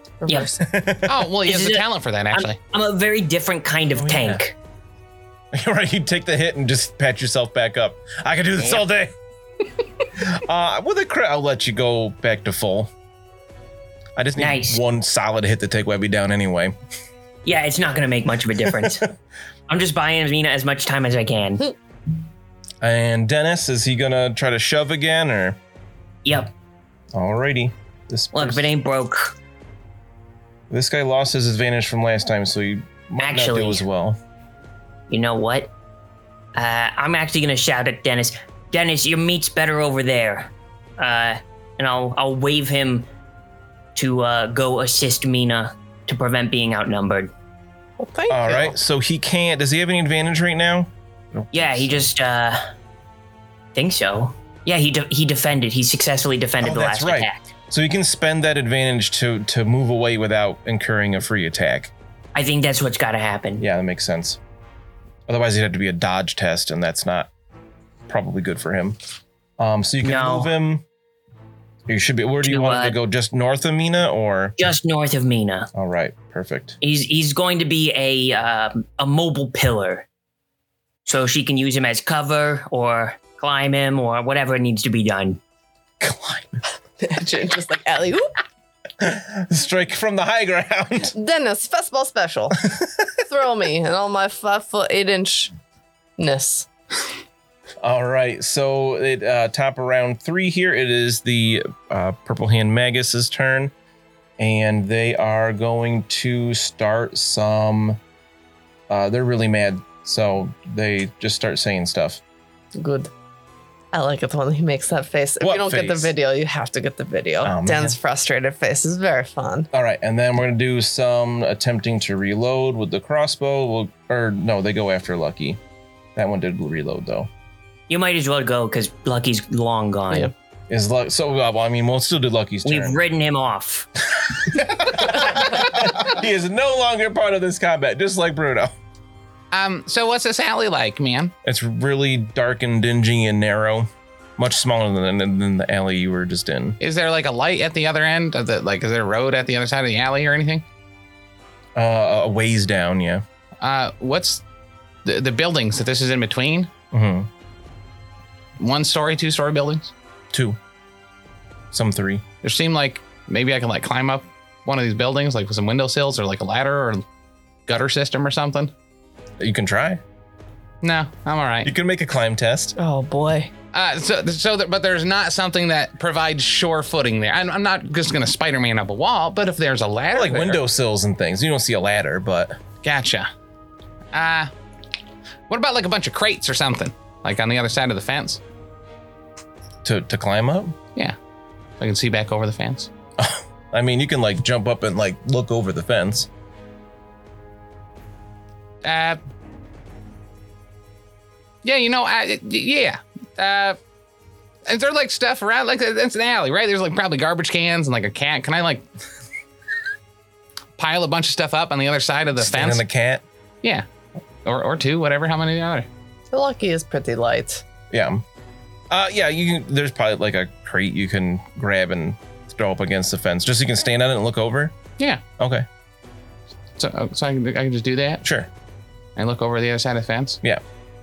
Reverse. Oh, well, he has Is a it- talent for that, actually. I'm a very different kind of Oh, yeah. tank. right, you take the hit and just pat yourself back up. I can do this Yeah. all day. uh, with a crit, I'll let you go back to full. I just need Nice. one solid hit to take Webby down anyway. Yeah, it's not going to make much of a difference. I'm just buying Mina as much time as I can. And Dennis, is he gonna try to shove again or? Yep. Alrighty. This Look, if it ain't broke, this guy lost his advantage from last time, so he might Actually- not do as well. you know what? Uh, I'm actually going to shout at Dennis. Dennis, your meat's better over there. Uh, and I'll I'll wave him to uh, go assist Mina to prevent being outnumbered. well, thank All you. right, so he can't. Does he have any advantage right now? Yeah, he just uh think so. Yeah, he de- he defended. He successfully defended Oh, the that's last right. attack. So he can spend that advantage to to move away without incurring a free attack. I think that's what's got to happen. Yeah, that makes sense. Otherwise, it'd have to be a dodge test, and that's not probably good for him. Um, so you can No. move him. You should be. Where do you, To, want him uh, to go? Just north of Mina, or Just north of Mina, all right, perfect. he's he's going to be a um, a mobile pillar, so she can use him as cover or climb him or whatever needs to be done. Climb. Just like alley oop. Strike from the high ground. Dennis, fastball special. Throw me and all my five foot eight inch ness. All right, so it uh, top of round three here. It is the uh, Purple Hand Magus's turn, and they are going to start some. Uh, they're really mad, so they just start saying stuff. Good. I like it when he makes that face. If What you don't get the face? video, you have to get the video. Oh, man. Dan's frustrated face is very fun. All right, and then we're gonna do some attempting to reload with the crossbow. We'll, or no, they go after Lucky. That one did reload though. You might as well go because Lucky's long gone. Yeah. Is luck? So uh, well, I mean, we'll still do Lucky's We've turn. ridden him off. he is no longer part of this combat, just like Bruno. Um, so what's this alley like, man? It's really dark and dingy and narrow, much smaller than than the alley you were just in. Is there like a light at the other end of the like is there a road at the other side of the alley or anything? Uh, a ways down, yeah. Uh what's the, the buildings that this is in between? hmm One story, two story buildings? Two, some three. There seem like maybe I can like climb up one of these buildings like with some windowsills or like a ladder or gutter system or something. You can try. No, I'm You all right. can make a climb test. Oh boy. Uh, so, so, that, but there's not something that provides sure footing there. I'm, I'm not just gonna Spider-Man up a wall, but if there's a ladder, Like there- windowsills and things. You don't see a ladder, but Gotcha. Uh, what about like a bunch of crates or something? Like on the other side of the fence? to to climb up. Yeah. I can see back over the fence. I mean, you can like jump up and like look over the fence. Uh, yeah, you know, I, yeah. Uh, is there like stuff around? Like, that's an alley, right? There's like probably garbage cans and like a cat. Can I like pile a bunch of stuff up on the other side of the Stand fence? in the cat. yeah. Or, or two, whatever. How many are there? The lucky is pretty light. Yeah. Uh, yeah. You can, there's probably like a crate you can grab and throw up against the fence, just so you can stand on it and look over. Yeah. Okay. So, oh, so I, can, I can just do that Sure. and look over the other side of the fence. You